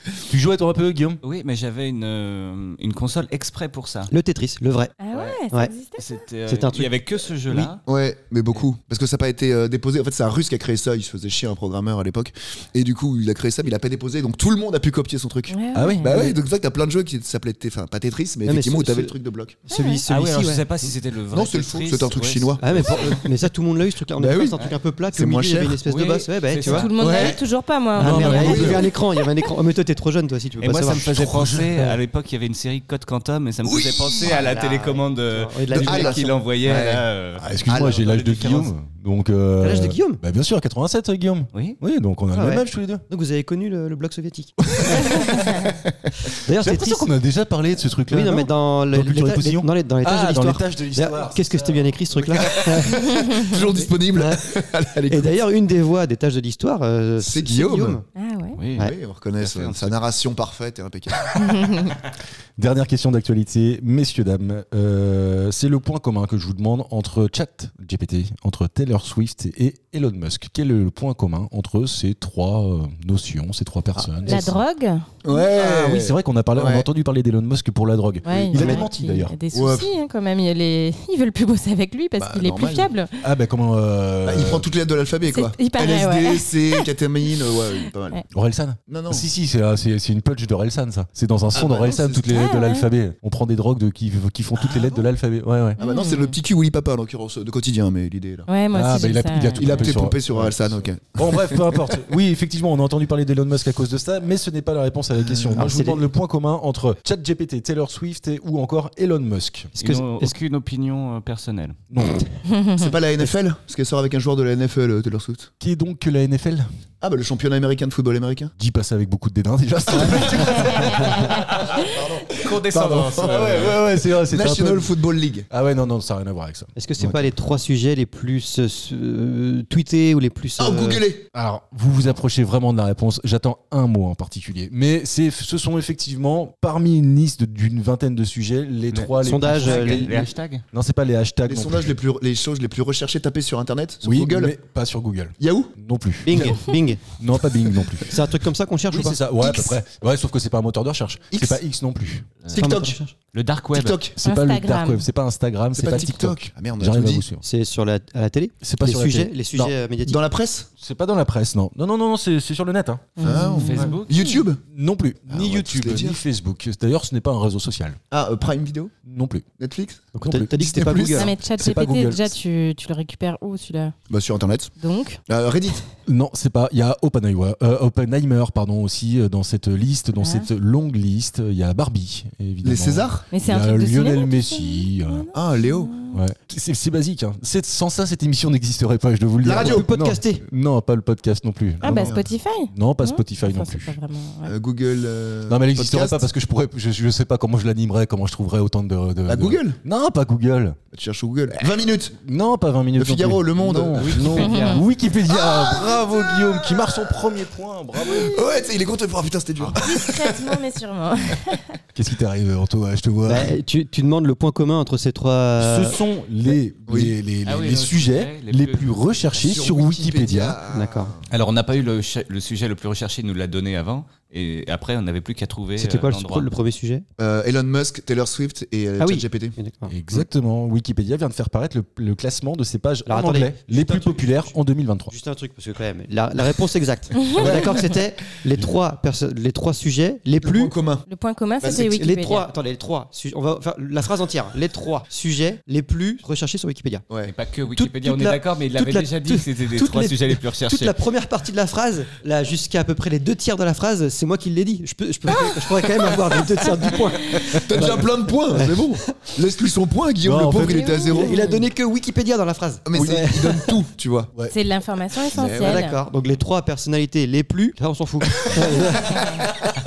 Tu jouais toi un peu, Guillaume Oui, mais j'avais une, euh, une console exprès pour ça. Le Tetris, le vrai. Ah ouais, ça Ouais. existait. C'était euh, C'était un Il truc- n'y avait que ce jeu-là. Ouais, mais beaucoup. Parce que ça n'a pas été euh, déposé. En fait, c'est un russe qui a créé ça. Il se faisait chier un programmeur à l'époque. Et du coup, il a créé ça, mais il a pas déposé. Donc tout le monde a pu copier son truc. Ouais, Ah oui, ouais. Bah ouais, donc c'est vrai que t'as plein de jeux qui s'appelaient. T- Enfin, pas Tetris, mais Ah, mais effectivement, ce- où t'avais ce- le truc de bloc. Celui, Ah oui, celui-ci. alors je ouais. sais pas si c'était le vrai. Non, c'est le faux, Tetris, c'est un truc ouais, chinois. Ah, mais, pour- mais ça, tout le monde l'a eu ce truc-là. On Bah avait oui. fait un truc un peu plat, C'est que au moins milieu, il y avait cher. une espèce de Oui, basse. Ouais, bah, c'est tu ça. vois. Tout le monde l'a Ouais. eu, toujours pas moi. Hein. Ah, Non, merde, mais il oui. y avait un écran, il y avait un écran. Oh, mais toi, t'es trop jeune, toi aussi, tu peux Et pas moi, ça savoir. me faisait penser, à l'époque, il y avait une série Code Quantum, et ça me Oui Ah faisait penser à la Voilà. télécommande euh, Oh, Et de la du mec génération. qui l'envoyait. Ouais. là, euh, Ah, Excuse-moi, Ah, j'ai la- l'âge la de différence. Guillaume. Donc, euh, T'as l'âge de Guillaume bah, Bien sûr, 87, euh, Guillaume. Oui. Oui, donc on a Ah le même ouais. âge tous les deux. Donc, vous avez connu le, le bloc soviétique. D'ailleurs, J'ai Tetris. l'impression qu'on a déjà parlé de ce truc-là. Oui, non, mais dans le- Dans Culture et l'éta- Position. dans les dans les tâches Ah, de dans les l'histoire. tâches de l'histoire. Qu'est-ce que c'était bien écrit ce truc-là Toujours disponible. Allez, Et d'ailleurs, une des voix des tâches de l'histoire, euh, C'est Guillaume. Ah ouais. Oui. Ouais. Oui, on reconnaît Tout à fait, ça. on sa narration parfaite et impeccable. Dernière question d'actualité, messieurs, dames. Euh, c'est le point commun que je vous demande entre chat GPT, entre Taylor Swift et Elon Musk. Quel est le point commun entre ces trois euh, notions, ces trois personnes La Ces- drogue Ouais. Ah oui, c'est vrai qu'on a, parlé, on Ouais. a entendu parler d'Elon Musk pour la drogue. Ouais, il y en avait a menti qui- d'ailleurs. il y a Des Ouais. soucis hein, quand même. Il y a les... Ils veulent plus bosser avec lui parce Bah, qu'il est normal. plus fiable. Ah ben comment... euh, Bah, il prend toutes les lettres de l'alphabet, C'est- quoi. il paraît, LSD, ouais. C, catémine, ouais, pas mal. Ouais. Orelsan Non, non. Si, si, c'est euh, c'est- c'est une punch d'Orelsan, ça. C'est dans un son bah non, d'Orelsan, c'est- toutes les lettres Ah, de ouais. l'alphabet. On prend des drogues de- qui, qui font toutes les lettres de l'alphabet. Ouais, ouais. Ah bah non, c'est le petit cul Willy Papa, en l'occurrence, de quotidien, mais l'idée est là. Ouais, moi Ah, aussi. bah, j'ai il a- ça, il a ouais. tout Il a Pompé peut-être sur- pompé sur Alsan, ok. Bon, bref, peu importe. Oui, effectivement, on a entendu parler d'Elon Musk à cause de ça, mais ce n'est pas la réponse à la question. Moi, alors, je vous c'est demande les- le point commun entre ChatGPT, Taylor Swift et, ou encore Elon Musk. Est-ce que- Ils n'ont est-ce- aucune opinion euh, personnelle Non. C'est pas la NFL Parce qu'elle sort avec un joueur de la NFL, euh, Taylor Swift. Qui est donc que la NFL Ah bah le championnat américain de football américain Dis pas ça avec beaucoup de dédain déjà. Condescendance. euh, Ah ouais, ouais, ouais, c'est vrai. c'était un peu- National Football League. Ah ouais, non, non, ça n'a rien à voir avec ça. Est-ce que c'est Ouais. pas les trois sujets les plus euh, su- euh, tweetés ou les plus. Ah, euh, googlez Alors, vous vous approchez vraiment de la réponse. J'attends un mot en particulier. Mais c'est, ce sont effectivement, parmi une liste d'une vingtaine de sujets, les trois. Les sondages, euh, les- Les hashtags Non, c'est pas les hashtags. Les non plus. sondages les plus, les choses les plus recherchées tapées sur internet, sur oui, Google, mais pas sur Google. Yahoo Non plus. Bing, Bing. Non, pas Bing non plus. C'est un truc comme ça qu'on cherche Oui, ou pas c'est ça. Ouais, à peu X. près. Ouais, sauf que c'est pas un moteur de recherche. X. C'est pas X non plus. C'est un moteur Euh, de TikTok recherche. Le dark web. TikTok C'est pas le Instagram. dark web. C'est pas Instagram. bah, C'est pas TikTok. Ah merde, on a J'arrive tout à dit. vous suivre. C'est sur la, à la télé C'est pas les sur la sujets, télé. Les sujets Non. euh, médiatiques. Dans la presse C'est pas dans la presse, non. Non, non, non, non, c'est c'est sur le net. hein. Mmh. Ah, on- Facebook YouTube Non plus. Ah, ni on va tous YouTube, les dire. ni Facebook. D'ailleurs, ce n'est pas un réseau social. Ah, euh, Prime Video Non plus. Netflix Non T'as plus. t'as dit que c'était pas Disney+. Google. Non, mais C'est pas ChatGPT, Google. déjà, tu, tu le récupères où celui-là Bah sur internet. Donc, Euh, Reddit Non, c'est pas. Il y a Oppenheimer, euh, Oppenheimer, pardon, aussi euh, dans cette liste, dans Ah. cette longue liste. Il y a Barbie, évidemment. Les Césars mais Il y c'est un a truc de Lionel cinéma, Messi. euh, Ah, Léo ouais. C'est c'est basique. hein. C'est- Sans ça, cette émission n'existerait pas, je dois vous le La dire. radio. Non. Podcasté. Non, pas le podcast non plus. Ah non, bah non. Spotify Non, pas Spotify Enfin, non c'est plus. pas vraiment, ouais. Euh, Google euh, Non, mais elle n'existerait Podcast. pas parce que je pourrais. Je, je sais pas comment je l'animerais, comment je trouverais autant de. de- Bah, de- Google Bah, Non, pas Google. Tu cherches sur Google 20 minutes Non, pas 20 minutes. Le non Figaro, plus. Le Monde. Non, non. Wikipédia. Wikipédia. bravo Guillaume, qui marque son premier point. Bravo. Ouais, tu sais, il est content. Ah putain, c'était dur. Discrètement mais sûrement. Qu'est-ce qui t'est arrivé, Anto Je te vois. Bah, tu, tu demandes le point commun entre ces trois. Ce sont les, oui. les, les, Ah les- oui, les le sujets sujet, les, les plus, plus- recherchés sur, Wikipédia. D'accord. Alors, on n'a pas eu le, cha- le sujet le plus recherché, il nous l'a donné avant. Et après, on n'avait plus qu'à trouver. C'était euh, quoi le, l'endroit. le premier sujet Euh, Elon Musk, Taylor Swift et euh, Ah oui. ChatGPT. D'accord. Exactement, Wikipédia vient de faire paraître le, le classement de ses pages Alors, en attendez. anglais les plus Attends, tu- populaires tu- en 2023. Juste un truc, parce que quand même, la, la réponse exacte. On est D'accord, que c'était les trois, perso- les trois sujets les Le point plus. commun. Le point commun Bah, c'était c'est- Wikipédia. Les trois, attendez, les trois, su- on va faire la phrase entière. Les trois sujets les plus recherchés sur Wikipédia. Et Ouais. pas que Wikipédia, toute on est la- d'accord, mais il toute l'avait la- déjà dit toute- que c'était des toutes trois les- sujets les plus recherchés. Toute la première partie de la phrase, là jusqu'à à peu près les deux tiers de la phrase, c'est moi qui l'ai dit. Je, peux, je, peux- je pourrais quand même avoir les deux tiers du point. T'as déjà plein de points, c'est bon. Laisse-lui son point, Guillaume. Non, en le pauvre, fait- il était à zéro. Ah, Il a donné que Wikipédia dans la phrase. Oh. Mais Oui. c'est- il donne tout, tu vois. C'est de l'information Ouais, essentielle. D'accord, donc les trois personnalités les plus, là on s'en fout.